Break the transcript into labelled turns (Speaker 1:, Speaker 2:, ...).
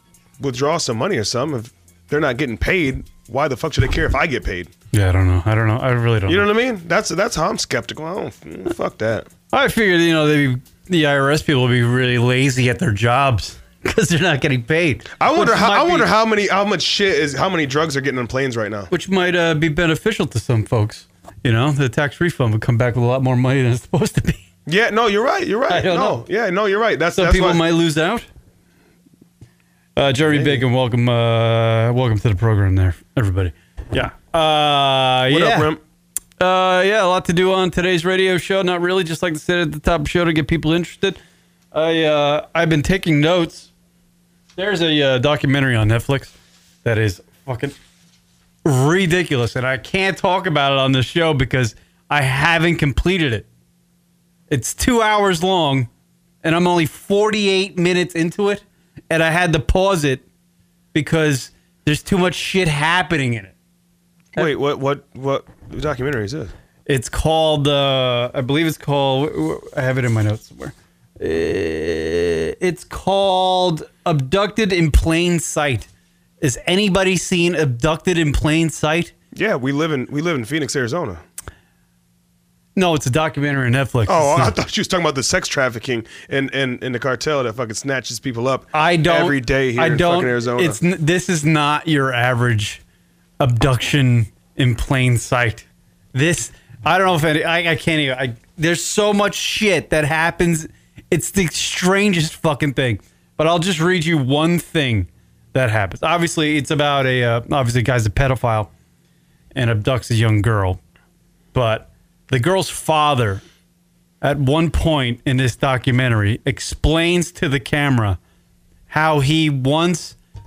Speaker 1: withdraw some money or something, if they're not getting paid, why the fuck should they care if I get paid?
Speaker 2: yeah. I don't know. I don't know. I really don't.
Speaker 1: You know what I mean? That's that's how I'm skeptical. I don't mm, fuck that.
Speaker 2: I figured, you know, they the IRS people would be really lazy at their jobs because they're not getting paid.
Speaker 1: I wonder
Speaker 2: Which
Speaker 1: how
Speaker 2: might
Speaker 1: I
Speaker 2: be-
Speaker 1: wonder how many how much shit is how many drugs are getting on planes right now.
Speaker 2: which might uh, be beneficial to some folks. You know, the tax refund would come back with a lot more money than it's supposed to be.
Speaker 1: Yeah, no, you're right. You're right.
Speaker 2: I don't
Speaker 1: no.
Speaker 2: know.
Speaker 1: Yeah, no, you're right. That's
Speaker 2: Some
Speaker 1: that's
Speaker 2: people
Speaker 1: why,
Speaker 2: might lose out. Uh, Jeremy Bacon, welcome, uh, welcome to the program, there, everybody.
Speaker 1: Yeah.
Speaker 2: Uh,
Speaker 1: What
Speaker 2: yeah.
Speaker 1: up, Rim?
Speaker 2: Uh, yeah, a lot to do on today's radio show. Not really, just like I said at the top of the show to get people interested. I uh, I've been taking notes. There's a uh, documentary on Netflix that is fucking ridiculous, and I can't talk about it on the show because I haven't completed it. It's two hours long, and I'm only 48 minutes into it, and I had to pause it because there's too much shit happening in it.
Speaker 1: Wait, what what what documentary is this?
Speaker 2: It's called, uh, I believe it's called, wh- wh- I have it in my notes somewhere. Uh, It's called Abducted in Plain Sight. Is anybody seen Abducted in Plain Sight?
Speaker 1: Yeah, we live in we live in Phoenix, Arizona.
Speaker 2: No, it's a documentary on Netflix.
Speaker 1: Oh,
Speaker 2: It's
Speaker 1: I
Speaker 2: not-
Speaker 1: thought she was talking about the sex trafficking and and, and the cartel that fucking snatches people up.
Speaker 2: I don't.
Speaker 1: every day here
Speaker 2: I
Speaker 1: in
Speaker 2: don't.
Speaker 1: fucking Arizona.
Speaker 2: It's n- this is not your average abduction in plain sight. This I don't know if any, I I can't even. I, there's so much shit that happens. It's the strangest fucking thing. But I'll just read you one thing that happens. Obviously, it's about a uh, obviously a guy's a pedophile and abducts a young girl, but the girl's father at one point in this documentary explains to the camera how he once